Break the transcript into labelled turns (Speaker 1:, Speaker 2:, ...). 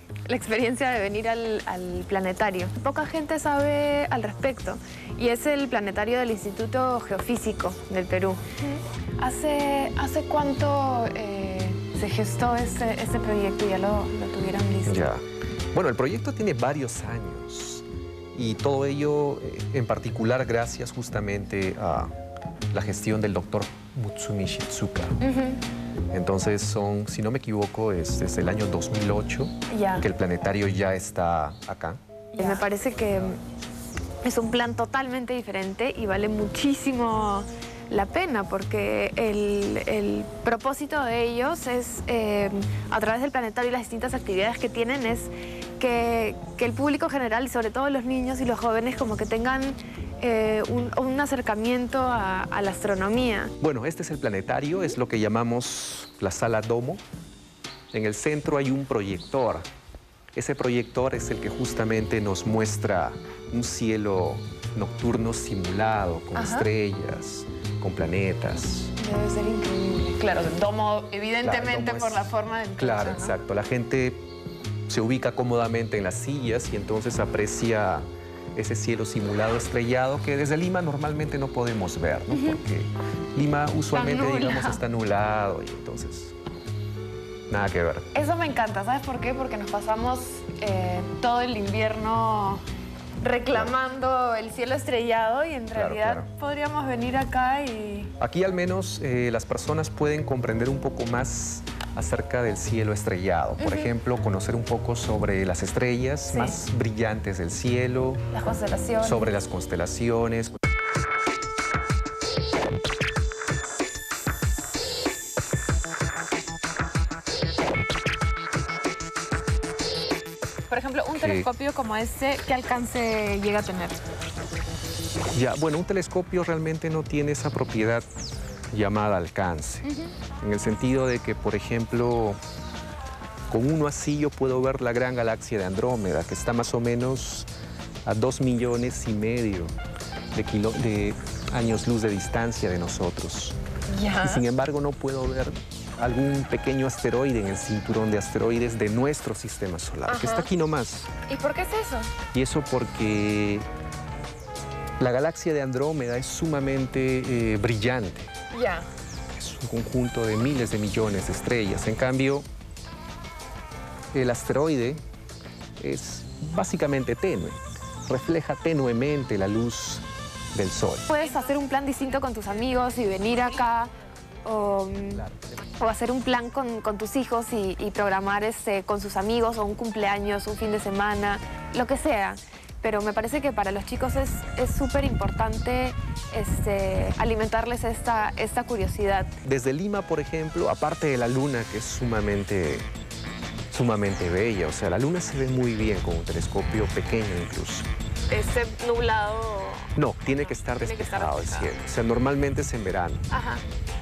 Speaker 1: la experiencia de venir al, al planetario. Poca gente sabe al respecto y es el planetario del Instituto Geofísico del Perú. ¿Hace, hace cuánto eh, se gestó este, este proyecto y ya lo, lo tuvieron listo?
Speaker 2: Ya. Bueno, el proyecto tiene varios años y todo ello eh, en particular gracias justamente a la gestión del doctor Mutsumi Shizuka. Entonces son, si no me equivoco, es desde el año 2008
Speaker 1: Ya.
Speaker 2: que el planetario ya está acá.
Speaker 1: Me parece que es un plan totalmente diferente y vale muchísimo la pena porque el, el propósito de ellos es, eh, a través del planetario y las distintas actividades que tienen, es que, que el público general y sobre todo los niños y los jóvenes como que tengan eh, un, un acercamiento a, a la astronomía.
Speaker 2: Bueno, este es el planetario, es lo que llamamos la sala domo. En el centro hay un proyector. Ese proyector es el que justamente nos muestra un cielo nocturno simulado, con
Speaker 1: Ajá.
Speaker 2: estrellas, con planetas.
Speaker 1: Debe ser increíble. Claro, el domo, evidentemente,
Speaker 2: Claro, domo
Speaker 1: por
Speaker 2: es-
Speaker 1: la forma del
Speaker 2: Claro, exacto. La gente se ubica cómodamente en las sillas y entonces aprecia ese cielo simulado estrellado que desde Lima normalmente no podemos ver, ¿no? Porque Lima usualmente, digamos, está nublado y entonces nada que ver.
Speaker 1: Eso me encanta, ¿sabes por qué? Porque nos pasamos eh, todo el invierno reclamando el cielo estrellado y en
Speaker 2: Claro,
Speaker 1: realidad
Speaker 2: claro.
Speaker 1: podríamos venir acá y...
Speaker 2: Aquí al menos eh, las personas pueden comprender un poco más acerca del cielo estrellado. Por ejemplo, conocer un poco sobre las estrellas
Speaker 1: Sí.
Speaker 2: más brillantes del cielo,
Speaker 1: Las constelaciones.
Speaker 2: sobre las constelaciones.
Speaker 1: Por ejemplo, un telescopio como este, ¿qué alcance llega a tener?
Speaker 2: Ya, bueno, un telescopio realmente no tiene esa propiedad llamada alcance. En el sentido de que, por ejemplo, con uno así yo puedo ver la gran galaxia de Andrómeda, que está más o menos a dos millones y medio de, kilo- de años luz de distancia de nosotros. Y sin embargo no puedo ver algún pequeño asteroide en el cinturón de asteroides de nuestro sistema solar, que está aquí nomás.
Speaker 1: ¿Y por qué es eso?
Speaker 2: Y eso porque la galaxia de Andrómeda es sumamente eh, brillante.
Speaker 1: Ya.
Speaker 2: Es un conjunto de miles de millones de estrellas. En cambio, el asteroide es básicamente tenue. Refleja tenuemente la luz del Sol.
Speaker 1: Puedes hacer un plan distinto con tus amigos y venir acá o, o hacer un plan con, con tus hijos y, y programar este, con sus amigos o un cumpleaños, un fin de semana, lo que sea. Pero me parece que para los chicos es es súper importante este, alimentarles esta, esta curiosidad.
Speaker 2: Desde Lima, por ejemplo, aparte de la luna, que es sumamente, sumamente bella, o sea, la luna se ve muy bien con un telescopio pequeño incluso.
Speaker 1: Este nublado...
Speaker 2: No, tiene que estar
Speaker 1: Tiene que estar
Speaker 2: despejado el
Speaker 1: despejado.
Speaker 2: cielo. O sea, normalmente es en verano.
Speaker 1: Ajá.